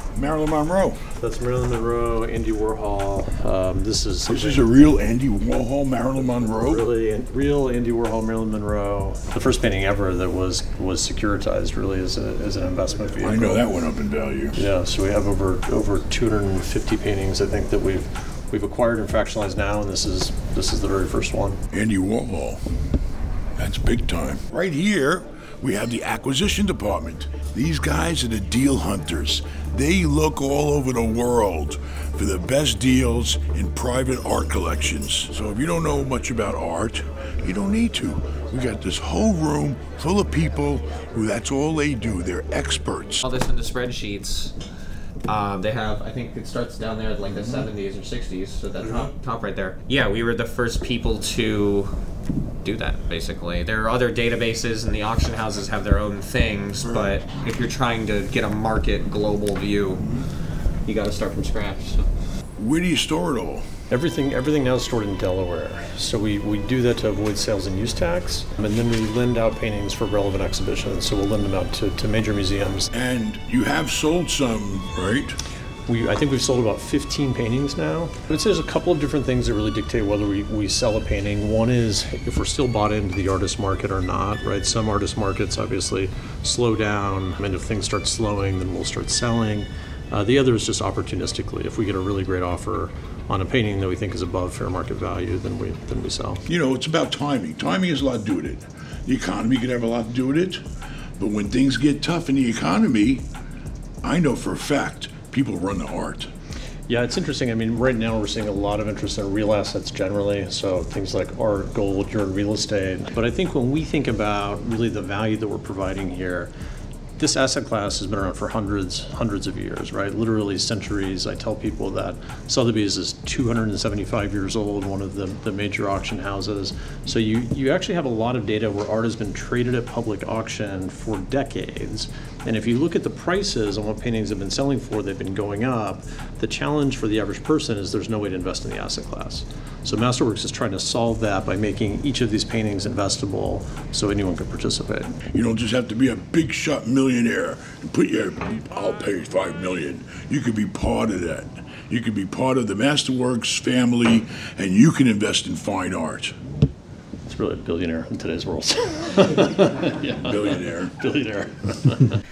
Marilyn Monroe. That's Marilyn Monroe, Andy Warhol. Um, this is This is a real Andy Warhol, Marilyn Monroe. really real Andy Warhol, Marilyn Monroe. The first painting ever that was was securitized, really, as, a, as an investment vehicle. I know that went up in value. Yeah, so we have over over 250 paintings, I think, that we've we've acquired and fractionalized now, and this is this is the very first one. Andy Warhol. That's big time. Right here, we have the acquisition department. These guys are the deal hunters. They look all over the world for the best deals in private art collections. So if you don't know much about art, you don't need to. We got this whole room full of people who that's all they do. They're experts. all this into spreadsheets. Um, they have, I think it starts down there at like the 70s or 60s, so that top, top right there. Yeah, we were the first people to do that, basically. There are other databases, and the auction houses have their own things, but if you're trying to get a market global view, you got to start from scratch. So. Where do you store it all? Everything everything now is stored in Delaware. So we, we do that to avoid sales and use tax, and then we lend out paintings for relevant exhibitions. So we'll lend them out to, to major museums. And you have sold some, right? We, I think we've sold about 15 paintings now. I there's a couple of different things that really dictate whether we, we sell a painting. One is if we're still bought into the artist market or not, right? Some artist markets obviously slow down, and if things start slowing, then we'll start selling. Uh, the other is just opportunistically. If we get a really great offer on a painting that we think is above fair market value, then we then we sell. You know, it's about timing. Timing has a lot to do with it. The economy could have a lot to do with it. But when things get tough in the economy, I know for a fact people run the art. Yeah, it's interesting. I mean, right now we're seeing a lot of interest in real assets generally, so things like art, gold, you're real estate. But I think when we think about really the value that we're providing here, this asset class has been around for hundreds, hundreds of years, right? Literally centuries. I tell people that Sotheby's is 275 years old, one of the, the major auction houses. So you, you actually have a lot of data where art has been traded at public auction for decades. And if you look at the prices on what paintings have been selling for, they've been going up. The challenge for the average person is there's no way to invest in the asset class. So Masterworks is trying to solve that by making each of these paintings investable so anyone can participate. You don't just have to be a big shot millionaire and put your, I'll pay five million. You could be part of that. You could be part of the Masterworks family and you can invest in fine art. It's really a billionaire in today's world. Billionaire. billionaire.